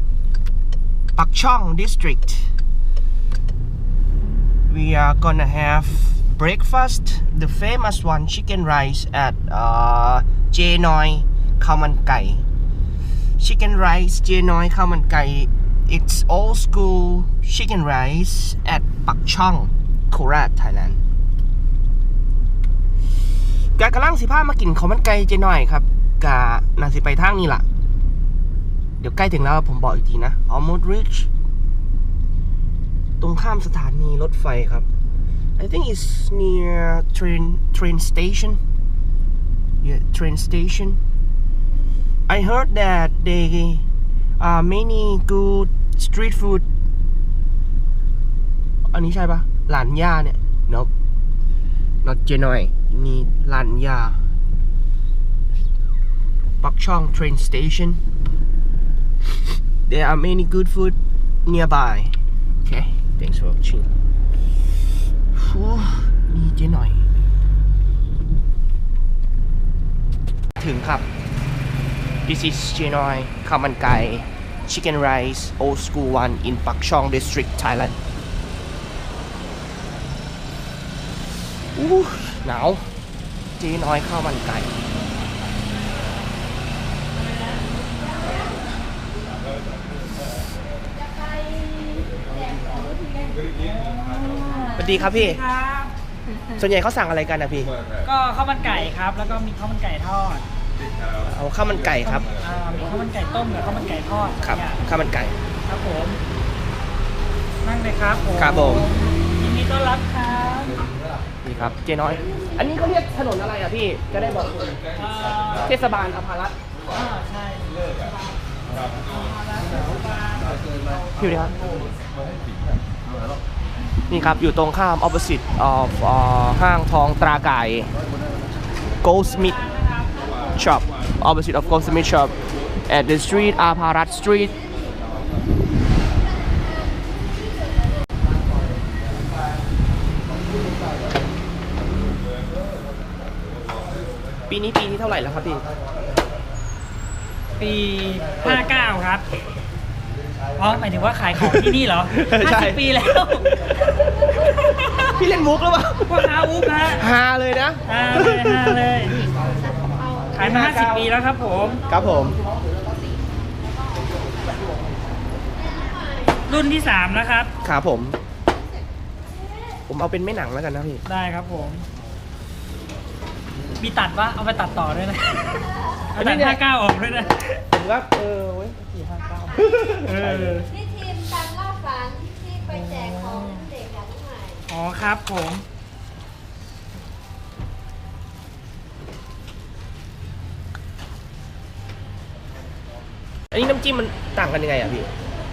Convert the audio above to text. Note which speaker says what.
Speaker 1: Pak Chong district. We are gonna have breakfast, the famous one, chicken rice at uh, J Noi Khao Man Kai. Chicken rice, J Noi Khao Man Kai. It's old school chicken rice at Pak Chong, Korat, Thailand. กากำลังสิพามากินข้าวมันไก่เจหน่อยครับ กาน่าสิไปทางนี้ล่ะ เดี๋ยวใกล้ถึงแล้วผมบอกอีกทีนะ almost reach ตรงข้ามสถานีรถไฟครับ I think it's near train train station yeah train station I heard that they are many good street food อันนี้ใช่ปะหลานย่าเนี่ย nope not เจหน่อยนี่หลานย่า Bakchang train station. There are many good food nearby. Okay, thanks for watching. This is Chinoy Kamankai Chicken Rice Old School One in Pakchong District Thailand อู้หนาวเจ๊น้อยข้าวมันไก่ วัสดีครับพี่
Speaker 2: ครับ
Speaker 1: ส่วนใหญ่เขาสั่งอะไรกันนะพี่
Speaker 2: ก็ข้าวมันไก่ครับ แล้วก็มีข้าวมันไก่ทอด
Speaker 1: เอาข้าวมันไก่ครับ
Speaker 2: อ่ามีข้าวมันไก่ต้มกับข้าวมันไก่ทอด
Speaker 1: ครับ
Speaker 2: อย่าง
Speaker 1: ข้าวมันไก่
Speaker 2: ครับผม นั่งเลยครับผม
Speaker 1: ครับผม
Speaker 2: ยินดีต้อนรับครับ
Speaker 1: นี่ครับ เจ๊น้อย อันนี้เขาเรียกถนนอะไรอะพี่ จะได้บอก
Speaker 2: อ่า
Speaker 1: เทศบาลอภารัตน์
Speaker 2: อ่าใช่
Speaker 1: พี่ดีครับ นี่ครับ อยู่ตรงข้าม opposite of ห้างทองตราไก่ Goldsmith shop opposite of Goldsmith shop at the street Aparat Street ปีนี้ปีที่เท่าไหร่แล้วครับพี่
Speaker 2: ปี 59 ครับ อ๋อหมายถึงว่าขายของที่นี่เหรอ
Speaker 1: ใช่
Speaker 2: 50ปีแล้ว
Speaker 1: พี่เล่นมุกหรือเปล่า
Speaker 2: พวกฮาวุกฮะ
Speaker 1: ฮาเลยนะ
Speaker 2: ฮาเลยฮาเลย ขายมา50ปีแล้วครับผม
Speaker 1: ครับผม
Speaker 2: รุ่นที่3นะครับ
Speaker 1: ครับผม ผมเอาเป็นไม่หนังแล้วกันนะพี่
Speaker 2: ได้ครับผม มีตัดปะเอาไปตัดต่อด้วยนะเอา
Speaker 1: อันนี้
Speaker 2: ตัด
Speaker 1: เนี่ย
Speaker 2: ห้าเก้าออกด้วยนะ
Speaker 1: ผมก็เออเว้ย
Speaker 3: นี่ทีมตามล่าฝันที่ไปแจกของเด็กอย่างใหม่
Speaker 2: อ๋อครับผม
Speaker 1: อันนี้น้ำจิ้มมันต่างกันยังไงอะพี่